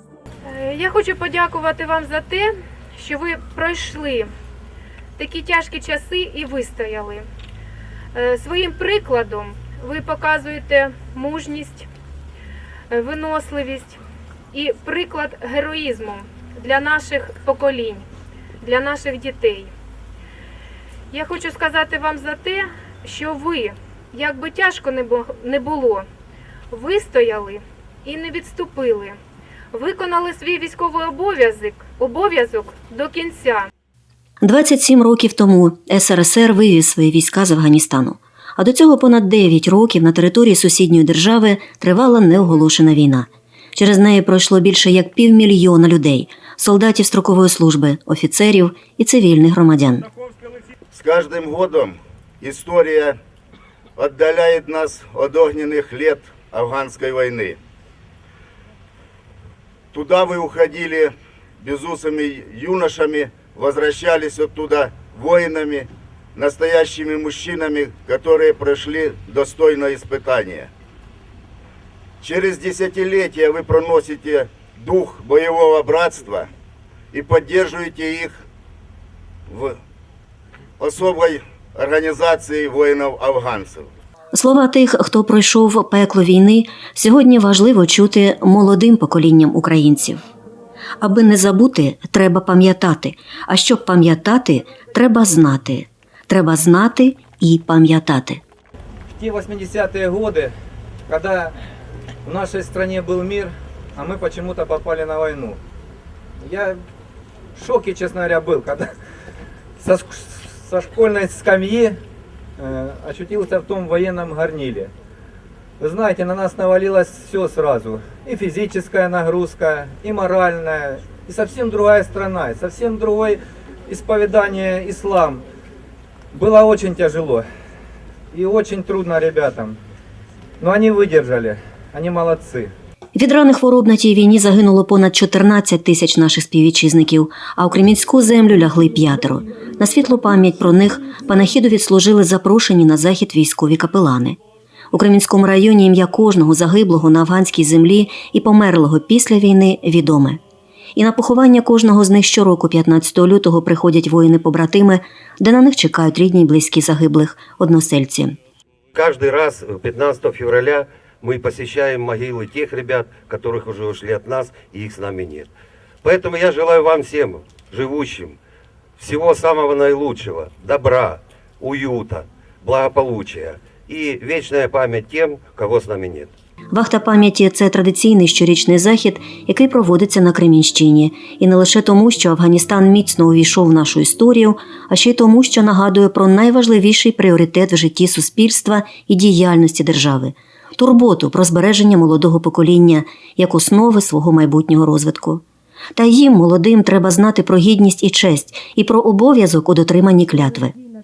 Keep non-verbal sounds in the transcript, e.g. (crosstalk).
Я хочу подякувати вам за те, що ви пройшли такі тяжкі часи і вистояли. Е, Своїм прикладом ви показуєте мужність, е, виносливість і приклад героїзму для наших поколінь, для наших дітей. Я хочу сказати вам за те, що ви, як би тяжко не було, вистояли і не відступили виконали свій військовий обов'язок обов'язок до кінця. 27 років тому СРСР вивів свої війська з Афганістану. А до цього понад 9 років на території сусідньої держави тривала неоголошена війна. Через неї пройшло більше як півмільйона людей, солдатів строкової служби, офіцерів і цивільних громадян. З кожним годом історія віддаляє нас від огненних літ афганської війни. Туда вы уходили безусыми юношами, возвращались оттуда воинами, настоящими мужчинами, которые прошли достойное испытание. Через десятилетия вы проносите дух боевого братства и поддерживаете их в особой организации воинов-афганцев. Слова тих, хто пройшов пекло війни, сьогодні важливо чути молодим поколінням українців. Аби не забути, треба пам'ятати. А щоб пам'ятати, треба знати. Треба знати і пам'ятати. В ті 80-ті роки, коли в нашій країні був мир, а ми почему-то попали на війну. Я в шоке, честно говоря, был, когда (laughs) со, со школьной скамьи очутился в том военном горниле. Вы знаете, на нас навалилось все сразу. И физическая нагрузка, и моральная, и совсем другая страна, и совсем другое исповедание ислам. Было очень тяжело. И очень трудно ребятам. Но они выдержали. Они молодцы. Від рани хвороб на тій війні загинуло понад 14 тисяч наших співвітчизників, а у Кремінську землю лягли п'ятеро. На світлу пам'ять про них панахіду відслужили запрошені на захід військові капелани. У Кремінському районі ім'я кожного загиблого на афганській землі і померлого після війни відоме. І на поховання кожного з них щороку, 15 лютого, приходять воїни-побратими, де на них чекають рідні й близькі загиблих односельці. Каждый раз 15 февраля мы посещаем могилы тех ребят, которых уже ушли от нас, и их с нами нет. Поэтому я желаю вам всем, живущим, всего самого наилучшего, добра, уюта, благополучия и вечная память тем, кого с нами нет. Вахта пам'яті це традиційний щорічний захід, який проводиться на Кремінщині, і не лише тому, що Афганістан міцно увійшов в нашу історію, а ще й тому, що нагадує про найважливіший пріоритет в житті суспільства і діяльності держави турботу про збереження молодого покоління як основи свого майбутнього розвитку. Та їм, молодим, треба знати про гідність і честь, і про обов'язок у дотриманні клятви.